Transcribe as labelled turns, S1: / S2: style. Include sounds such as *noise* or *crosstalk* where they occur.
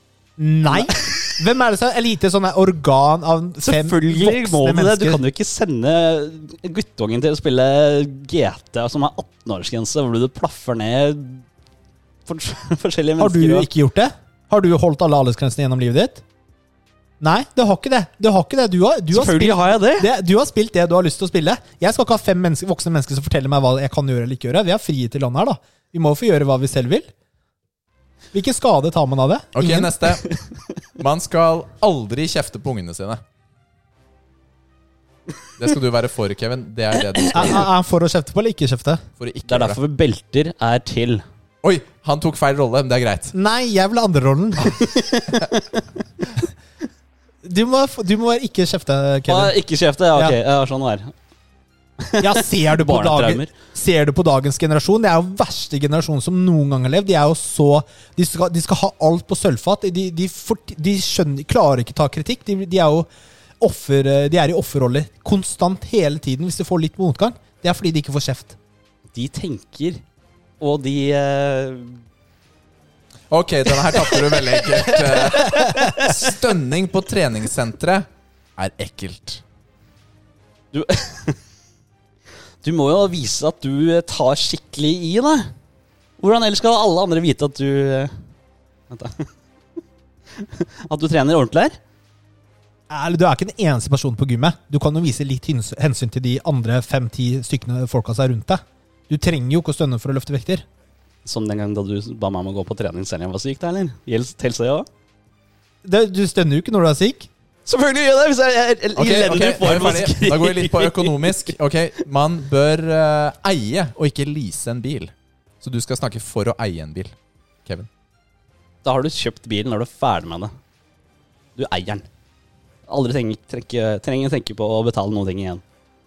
S1: Nei. Hvem er det som er lite sånn her organ av fem
S2: Selvfølgelig må
S1: voksne
S2: du det. Du
S1: mennesker?
S2: kan jo ikke sende guttungen til å spille GT som er 18-årsgrense, hvor du plaffer ned for, *laughs* forskjellige
S1: Har du
S2: mennesker. og-
S1: ikke gjort det? Har du holdt alle aldersgrensene gjennom livet ditt? Nei, du har ikke det. Du har ikke det. Du har, du har,
S2: Selvfølgelig
S1: spilt,
S2: har jeg det.
S1: det, du har spilt det du har lyst til å spille. Jeg skal ikke ha fem mennesker, voksne mennesker som forteller meg hva jeg kan gjøre eller ikke gjøre. Vi har frihet i landet her, da. Vi må få gjøre hva vi selv vil. Hvilken skade tar man av det?
S3: Ok,
S1: Ingen.
S3: neste. Man skal aldri kjefte på ungene sine. Det skal du være for, Kevin. Det er det du skal
S1: Er, er han for å kjefte på eller ikke kjefte?
S3: for å ikke
S2: Det er
S3: gjøre
S2: derfor belter er til.
S3: Oi, han tok feil rolle, men det er greit.
S1: Nei, jeg vil ha
S2: *laughs*
S1: andrerollen. Du må, du må ikke kjefte,
S2: Ah,
S1: Kevin.
S2: ikke kjefte? Ja, ok. Ja, sånn det er.
S1: Ja, ser du på dagen,
S2: Barnetraumer.
S1: Ser du på dagens generasjon? Det er jo verste generasjon som noen gang har levd. De er jo så De skal, de skal ha alt på sølvfat. De, de, fort- de skjønner, klarer ikke ta kritikk. De, de er jo offer, de er i offerroller konstant hele tiden hvis de får litt motgang. Det er fordi de ikke får kjeft.
S2: De tenker, og de eh,
S3: Ok, denne her tapte du veldig enkelt. Eh, Stønning på treningssenteret er ekkelt.
S2: du, du må jo vise at du eh, tar skikkelig i, da. Hvordan ellers skal alle andre vite at du eh, Vent, da. *laughs* At du trener ordentlig her?
S1: Eller, du er ikke den eneste personen på gymmet. Du kan jo vise litt hens- hensyn til de andre fem-ti stykkene folka som er rundt deg. Du trenger jo ikke å stønne for å løfte vekter.
S2: Som den gangen da du ba meg om å gå på trening selv om jeg var syk, da, eller? Gjelds- Telsa jeg òg?
S1: Det, du stønner jo ikke når du er syk.
S2: Selvfølgelig gjør jeg det! Hvis jeg, jeg, jeg,
S3: Ok,
S2: jeg, jeg,
S3: ok,
S2: jeg,
S3: nå er vi ferdig. Da går vi litt på økonomisk. Ok, Man bør eh, eie og ikke lease en bil. Så du skal snakke for å eie en bil, Kevin.
S2: *laughs* Da har du kjøpt bilen, da er du ferdig med det. Du eier den. Aldri trenger, trekke, trenger tenke på å betale noen ting igjen.